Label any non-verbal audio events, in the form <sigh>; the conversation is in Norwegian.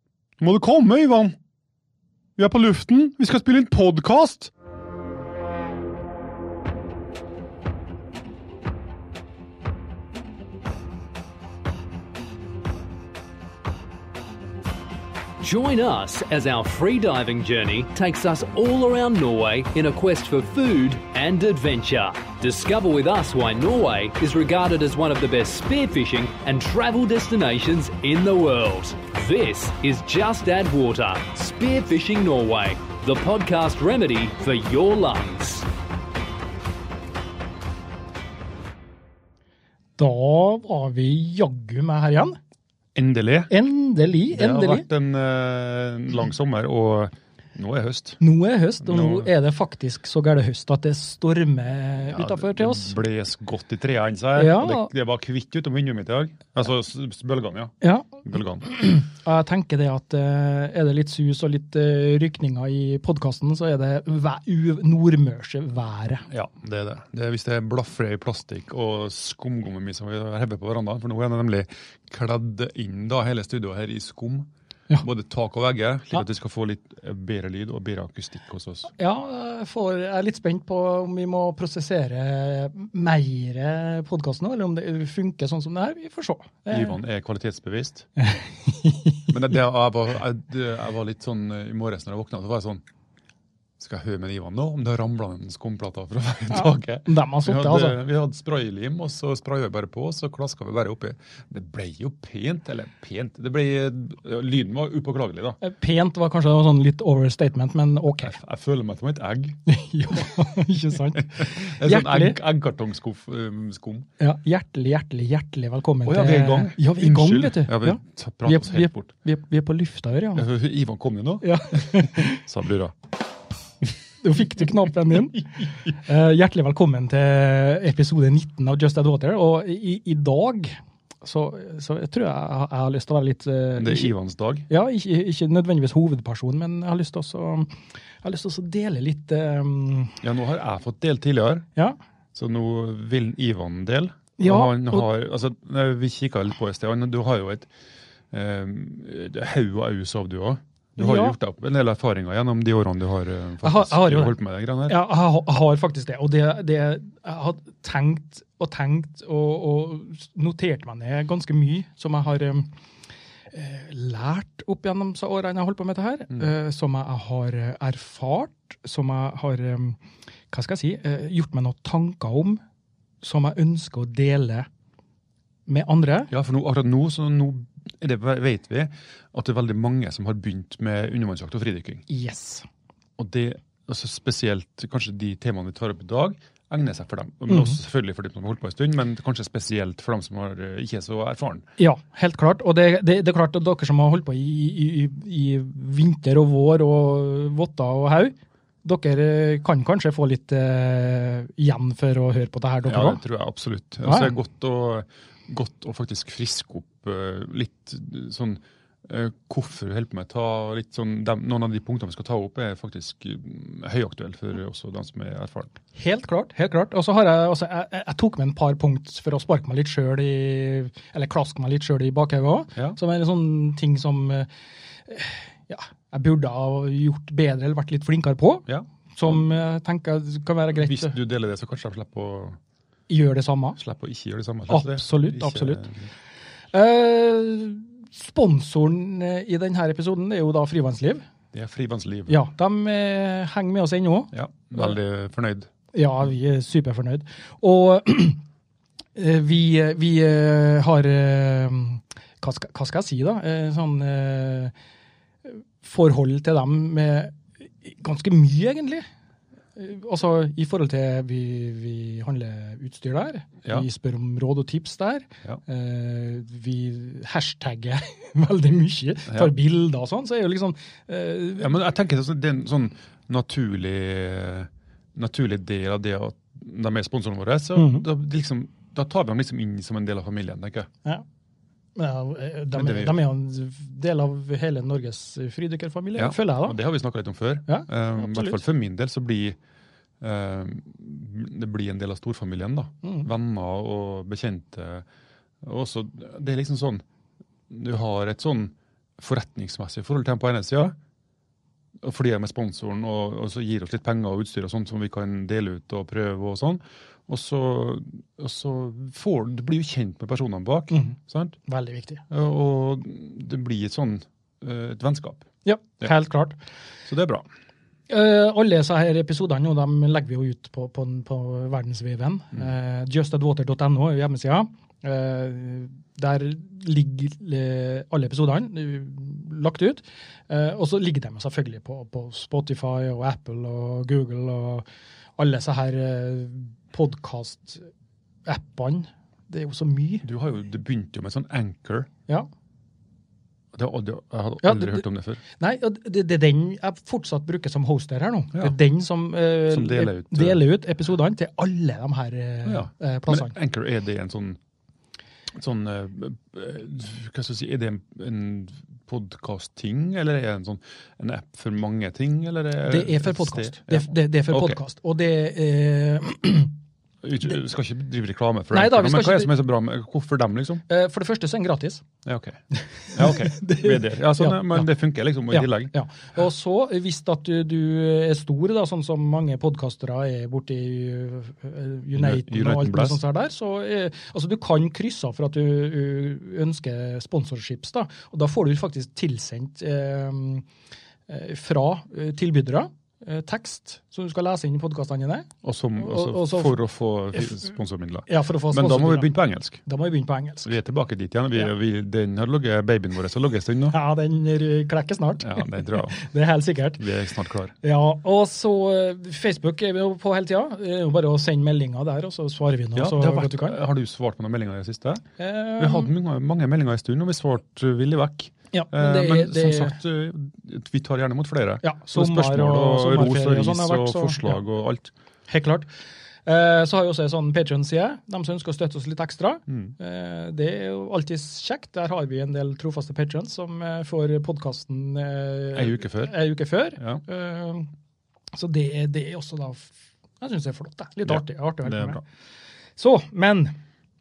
Må du komme, Ivan? Vi er på luften. Vi skal spille inn podkast! Join us as our free diving journey takes us all around Norway in a quest for food and adventure. Discover with us why Norway is regarded as one of the best spearfishing and travel destinations in the world. This is Just Add Water Spearfishing Norway, the podcast remedy for your lungs. Da var vi jaggu meg her igjen. Endelig. Endelig, Det har endelig. vært en eh, lang sommer, og nå er høst. Nå er høst, og nå Nå- er det faktisk så gæren høst at det stormer utafor til oss. Det bles godt i trærne seg. Ja. og Det, det var kvitt utom vinduet mitt i dag. Altså s- bølgene, ja. Ja, Bølgene. og jeg tenker det at eh, er det litt sus og litt eh, rykninger i podkasten, så er det væ- u- nordmørsværet. Ja, det er det. det er hvis det blafrer i plastikk og skumgummi som vi har hevet på verandaen. For nå er det nemlig kledd inn da, hele studioet her i skum. Ja. Både tak og vegger, slik Ja. at vi skal få litt eh, bedre lyd og bedre akustikk hos oss. Ja, jeg får- jeg er litt spent på om vi må prosessere mer podkast nå, eller om det funker sånn som det her. Vi får se. Eh, Ivan er <laughs> kvalitetsbevisst. Men det, det, jeg, var, jeg, det- jeg var litt sånn eh, i morges når jeg våkna, så var jeg sånn Skal jeg høre med Ivan nå om det har ramla en skumplate fra <laughs> taket? De har Vi sittet, hadde, altså. vi hadde spraylim, og så spraya vi bare på, og så klaska vi bare oppi. Det ble jo pent. Eller pent det ble, ja, Lyden var upåklagelig, da. Eh, Pent var kanskje sånn litt overstatement, men OK. Jeg, jeg føler meg som et egg. <laughs> Ja, ikke sant? En sånn Hjertelig. egg, eggkartongskuff um, skum. Ja, hjertelig, hjertelig, hjertelig velkommen Å ja, vi er i gang. Ja, vi er i gang, Unnskyld. vet du. Ja, vi Ja. t- Vi prater er- oss vi er- helt bort. Eh, Vi, er, vi er på lufta her, ja. Ivan kom jo nå, ja. <laughs> sa brura. Du fikk du knappen din. <laughs> Eh, hjertelig velkommen til episode 19 av Just Add Water. Og i, i dag så, så jeg tror jeg jeg har- jeg har lyst til å være litt eh, Det er ikke, Ivans dag. ja, ikke, ikke nødvendigvis hovedperson, men jeg har lyst til også å- jeg har lyst til også å dele litt eh, Ja, nå har jeg fått del tidligere. Ja. Så nå vil Ivan dele. Ja, og han og- har, altså, nei, vi kikka litt på i sted. og Du har jo et eh, det er haug og aus av du òg. Du har jo Ja. gjort deg opp en del erfaringer gjennom de årene du har, eh, har- jeg har jo det. holdt på med de greiene her. Ja, jeg har- jeg har faktisk det. Og det, det jeg har tenkt og tenkt og, og notert meg ned ganske mye som jeg har um, eh, lært opp gjennom så årene jeg har holdt på med dette her. eh, som jeg har eh, erfart, som jeg har um, hva skal jeg si, eh, gjort meg noen tanker om, som jeg ønsker å dele med andre. Ja, for nå, akkurat nå, så nå er det, vet vi at det er veldig mange som har begynt med undervannsjakt og fridykking. Yes. Og det, altså spesielt kanskje de temaene vi tar opp i dag, egner seg for dem. Mhm. Men også selvfølgelig for de som har holdt på en stund, men kanskje spesielt for dem som har, eh, ikke er så erfaren. Ja, helt klart. Og det, det, det er klart at dere som har holdt på i, i, i- i vinter og vår og votter og haug, dere eh, kan kanskje få litt eh, igjen for å høre på det her, dere Ja, det òg? tror jeg absolutt. Ja, Altså, det ja. er godt å, godt å faktisk friske opp eh, litt eh, sånn eh, Hvorfor du holder på med å ta litt sånn dem, Noen av de punktene vi skal ta opp, er faktisk eh, høyaktuelle for også dem som er erfaren. Helt klart. helt klart. Og så har jeg, altså, jeg, jeg- jeg tok med en par punkt for å sparke meg litt sjøl i Eller klaske meg litt sjøl i bakhodet òg. Ja. Som er en sånn ting som eh, ja, jeg burde ha gjort bedre eller vært litt flinkere på. Ja. eh, Som jeg tenker kan være greit. Hvis du deler det, så kanskje de slipper å, Gjør det samme. slipper å ikke gjøre det samme. Absolutt, Ikke- absolutt. Eh, sponsoren eh, i denne episoden er jo da Frivannsliv. Det er frivannsliv. Ja, De eh, henger med oss ennå. Ja, veldig fornøyd. Ja, vi er superfornøyd. Og <clears throat> eh, vi, vi eh, har eh, hva skal, hva skal jeg si, da? Eh, Sånn eh, forhold til dem med ganske mye, egentlig. Eh, Altså i forhold til vi, vi handler utstyr der. Ja. Vi spør om råd og tips der. Ja. Eh, vi hashtagger <laughs> veldig mye. Tar Ja. bilder og sånn. Så er jo liksom eh, Ja, men jeg tenker det er sånn- det er en sånn naturlig, naturlig del av det at de er sponsorene våre. Så Mhm. da, liksom, da tar vi dem liksom inn som en del av familien, tenker jeg. Ja, eh, de, Men det de vil- er jo en del av hele Norges fridykkerfamilie, Ja, føler jeg Og da. det har vi snakka litt om før. Ja, Eh, I absolutt. hvert fall for min del så blir eh, det blir en del av storfamilien. da. Mm. Venner og bekjente. Og også, det er liksom sånn du har et sånn forretningsmessig forhold til dem på ene sida, og fordi de er sponsoren og, og så gir oss litt penger og utstyr og sånt som vi kan dele ut og prøve og sånn. Og så, og så får, du blir du kjent med personene bak. Mhm. sant? Veldig viktig. Og det blir et sånn eh, et vennskap. Ja, Ja. helt klart. Så det er bra. Eh, alle disse her episodene nå, de legger vi jo ut på, på, på verdensveven. Eh, justadwater.no er jo hjemmesida. Eh, der ligger eh, alle episodene eh, lagt ut. Eh, og så ligger de jo selvfølgelig på, på Spotify og Apple og Google og alle disse her eh, podkast-appene. Det er jo så mye. Du, har jo, du begynte jo med sånn anchor. Ja. Det har aldri, jeg hadde Ja, aldri det- hørt om det før. Nei, og det, det er den jeg fortsatt bruker som hoster her nå. Ja. Det er den som, eh, Som deler ut, eh, deler ut episodene til alle de her eh, Ja. eh, Men plassene. anchor, er det en sånn sånn eh, eh, Hva skal jeg si, er det en, en podkast-ting, eller er det en sånn en app for mange ting? Eller er det er for et podkast. sted? Det, Ja. det, det er for Ok. podcast. Og det eh, Ut- Vi skal ikke drive reklame for Nei da, Anchor, vi men skal hva ikke er det som er så bra med Hvorfor dem, liksom? eh, For det første så er den gratis. Ja, <laughs> OK. Ja, ok. Vi er der. Ja, sånn, Ja, men det funker liksom i Ja, tillegg. ja. Og så, hvis at du, du er stor, da, sånn som mange podkastere er borti uh, Uniten og Uniten alt det Blast. sånt der, så eh, altså, du kan krysse av for at du uh, ønsker sponsorships, da. Og da får du faktisk tilsendt eh, eh, fra eh, tilbydere eh, tekst som du skal lese inn i podkastene dine. Og som, Og- også, og så- for å få sponsormidler. Ja, for å få Men da må vi sponsorbidrag. begynne på engelsk. Da må vi begynne på engelsk. Vi er tilbake dit igjen. Vi, Ja. vi, den har ligget, babyen vår har ligget en stund nå. Ja, den eh, klekker snart. Ja, det tror jeg. Det er helt sikkert. Vi er snart klar. Ja, og så eh, Facebook er vi jo på hele tida. Det er jo bare å sende meldinger der, og så svarer vi nå Ja, så det har, godt vært, du kan. har du svart på noen meldinger i det siste? Eh, Vi har hatt mange, mange meldinger en stund, og vi svarte uh, villig vekk. ja, Eh, men det, men er- det, som sagt, uh, vi tar gjerne imot flere. ja, Både sommer spørsmål og, og ros og sommerferie og ris sånn har vært, og så ja, forslag og alt. helt klart. Eh, så har vi også en sånn Patreon-side, de som ønsker å støtte oss litt ekstra. Mm. Eh, det er jo alltid kjekt. Der har vi en del trofaste patrons som eh, får podkasten eh, Ei uke før. ei uke før. Ja, Eh, så det, er- det er også da f- Jeg syns det er flott. Det. Litt Ja, artig. artig å holde det på er med. bra. Så, men